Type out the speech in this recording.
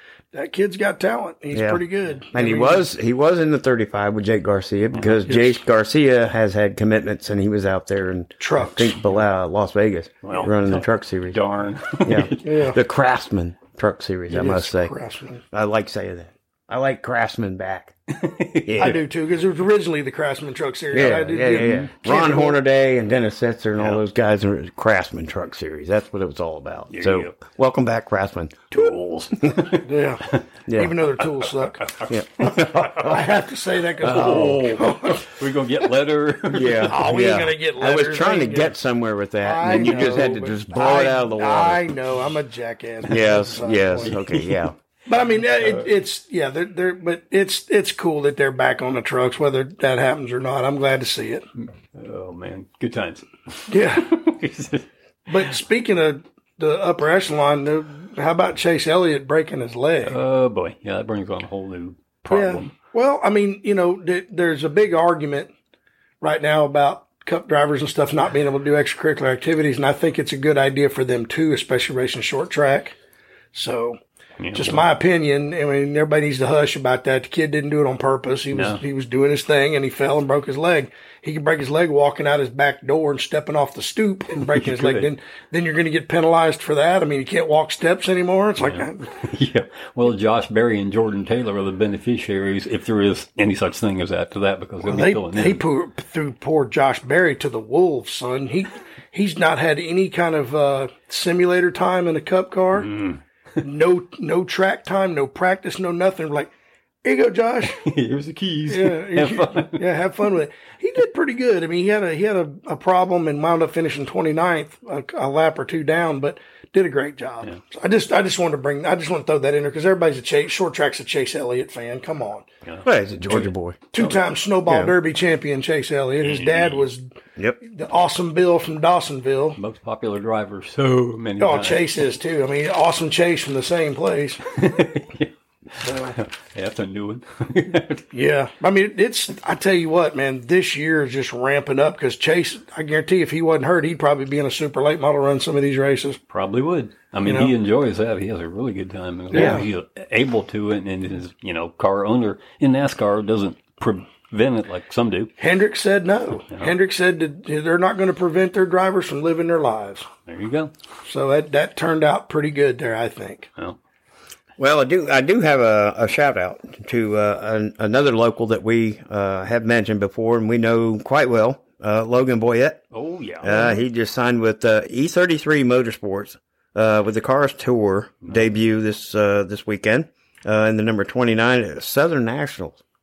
that kid's got talent. He's Yeah. pretty good. I And he mean, was he was in the 35 with Jake Garcia uh-huh. because Jake Garcia has had commitments and he was out there in Trucks. I think below uh, Las Vegas running the truck series. Darn. Yeah. Yeah. The Craftsman truck series, I must say. Craftsman. I like saying that. I like Craftsman back. yeah. I do too because it was originally the Craftsman Truck Series. Yeah, I yeah, did yeah, give yeah. Ron Hornaday and Dennis Setzer and all those guys are Craftsman Truck Series. That's what it was all about. you so, go. welcome back, Craftsman. Tools. Yeah. Yeah. Even though their tools suck. Yeah. I have to say that because oh. We're going to get letter. Yeah. Oh, we ain't yeah. gonna get I was trying to ain't get somewhere with that, I and then you just had to just blow I, it out of the water. I know. I'm a jackass. yes, yes. Okay, yeah. But I mean, it, uh, it's yeah, they're, they're but it's it's cool that they're back on the trucks, whether that happens or not. I'm glad to see it. oh, man. Good times. Yeah. But speaking of the upper echelon, the, how about Chase Elliott breaking his leg? oh, boy. Yeah, that brings on a whole new problem. Well, I mean, you know, th- there's a big argument right now about cup drivers and stuff not being able to do extracurricular activities, and I think it's a good idea for them too, especially racing short track. So, Just well, my opinion. I mean, everybody needs to hush about that. The kid didn't do it on purpose. He was No. he was doing his thing, and he fell and broke his leg. He could break his leg walking out his back door and stepping off the stoop and breaking his leg. Then then you're going to get penalized for that. I mean, you can't walk steps anymore. It's like Yeah. Well, Josh Berry and Jordan Taylor are the beneficiaries, if there is any such thing as that, to that, because they'll be they they poor, threw poor Josh Berry to the wolves, son. He he's not had any kind of uh, simulator time in a cup car. Mm. No no track time, no practice, no nothing. Like here you go, Josh. Here's the keys. Yeah, Have fun. yeah, have fun with it. He did pretty good. I mean, he had a he had a, a problem and wound up finishing 29th, a, a lap or two down, but did a great job. So I just I just wanted to bring I just want to throw that in there because everybody's a chase short track's a Chase Elliott fan. Come on, What is a Georgia boy? two time snowball Yeah. derby champion Chase Elliott. His dad was Yep. the awesome Bill from Dawsonville. Most popular driver so oh, many Oh, times. Chase is too. I mean, awesome Chase from the same place. Yeah, that's a new one. Yeah, I mean, it's. I tell you what, man, this year is just ramping up because Chase. I guarantee, if he wasn't hurt, he'd probably be in a super late model run some of these races. Probably would. I mean, You know? he enjoys that. He has a really good time. Yeah. He's able to, and, and his, you know, car owner in NASCAR doesn't prevent it like some do. Hendrick said no. Hendrick said that they're not going to prevent their drivers from living their lives. There you go. So that that turned out pretty good there, I think. Well, Well, I do. I do have a, a shout out to uh, an, another local that we uh, have mentioned before, and we know quite well, uh, Logan Boyette. oh, yeah. Uh, he just signed with uh, E33 Motorsports uh, with the Cars Tour debut this uh, this weekend uh, in the number 29 at Southern Nationals.